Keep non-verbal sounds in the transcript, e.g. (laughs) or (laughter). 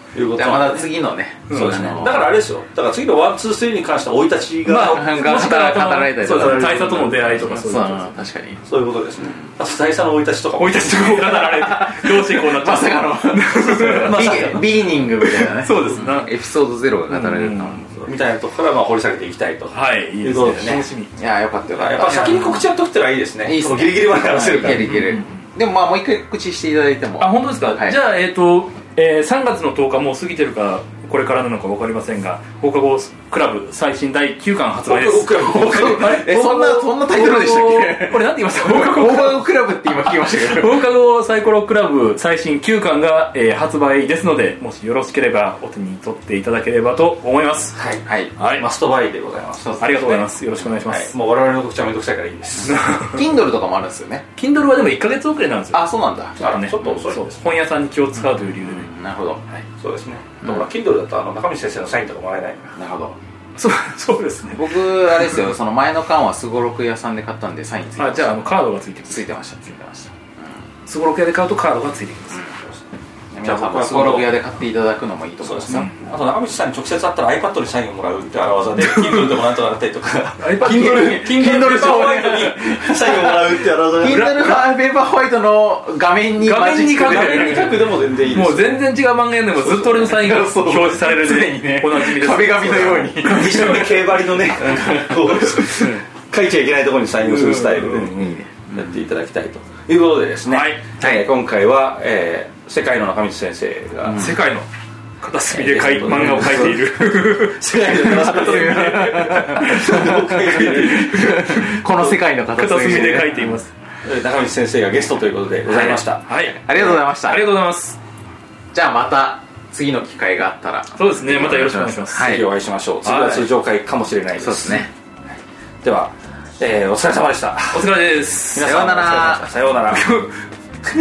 いうことじゃあまた次のね、そうですねあのだからあれですよだから次のワンツースリーに関しては生い立ちが、まあ、がもしくは語られたりとそかうそう大佐との出会いとかそそうういうこだとですな確かにそういうことですねあと大佐の生い立ちとかも生い立ちとかを語られてどうしてこうなっちゃまったさ (laughs) かまさのかビビーニングみたいなねそうですねエピソードゼロが語られるのはみたいなとこからまあ掘り下げていきたいと、はいいいですといねうことでね楽しみいやよかったよかったやっぱ先に告知やっとくってのはいいですねいいっすねこのギリギリまで話せるからいけるいけうるんでもまあもう一回告知していただいてもあ本当ですか、はいじゃあえっ、と、えー3月の10日もう過ぎてるかこれからなのか分かりませんが放課後クラブ最新第9巻発売です放課後クラブあれえそんな放課後そんなタイトルでしたっけ放課後これなんて言いましたオ放課後ーバークラブって今聞きましたけど放課後サイコロクラブ最新9巻が、えー発売ですのでもしよろしければお手に取っていただければと思いますはい、はいはい、マストバイでございますありがとうございますよろしくお願いしまはす、い、もう我々の告知はめんどくさいからいいです Kindle とかもあるんですよね Kindle はでも1ヶ月遅れなんですよあそうなんだあらねちょっと遅いそうです本屋さんに気を使うという理由でね、なるほどそうですねだから Kindle だとあの中道先生のサインとかもらえないかならるほどそうそうですね僕あれですよその前の缶はすごろく屋さんで買ったんでサインついてあましじゃあたあのカードがついてますついてましたついてましたすごろく屋で買うとカードがついてきます、じゃ皆あさん僕もはすごろく屋で買っていただくのもいいとそ思ういでますすねよ、あと中道さんに直接会ったら iPad にサインをもらうって荒技で (laughs) Kindle でもなんとかなったりとか iPad Kindle Kindle ペーパーホワイトにサインをもらうって荒技で Kindle のペーパーホワイトの画面に画面に書くマジック画で面に書くでも全然いいですもう全然違う漫画読んでもずっと俺のサインがそうそう表示される常にねおなじみです壁紙のように一緒に競馬りのねなんかこう書いちゃいけないところにサインをするスタイルでねやっていただきたいということでですね、はいえー今回は、えー世界の中道先生が、 (laughs) 世界の片隅で書い漫画を描いてい (laughs) る世界の中道先生がこの世界の形片隅で書いています中道先生がゲストということでございました、はいありがとうございましたありがとうございますじゃあまた次の機会があったらそうですねまたよろしくお願いします、はい次お会いしましょう次は通常会かもしれないです,、そうですねでは、えーお疲れ様でしたお疲れです皆さよ様うならさような (laughs) ら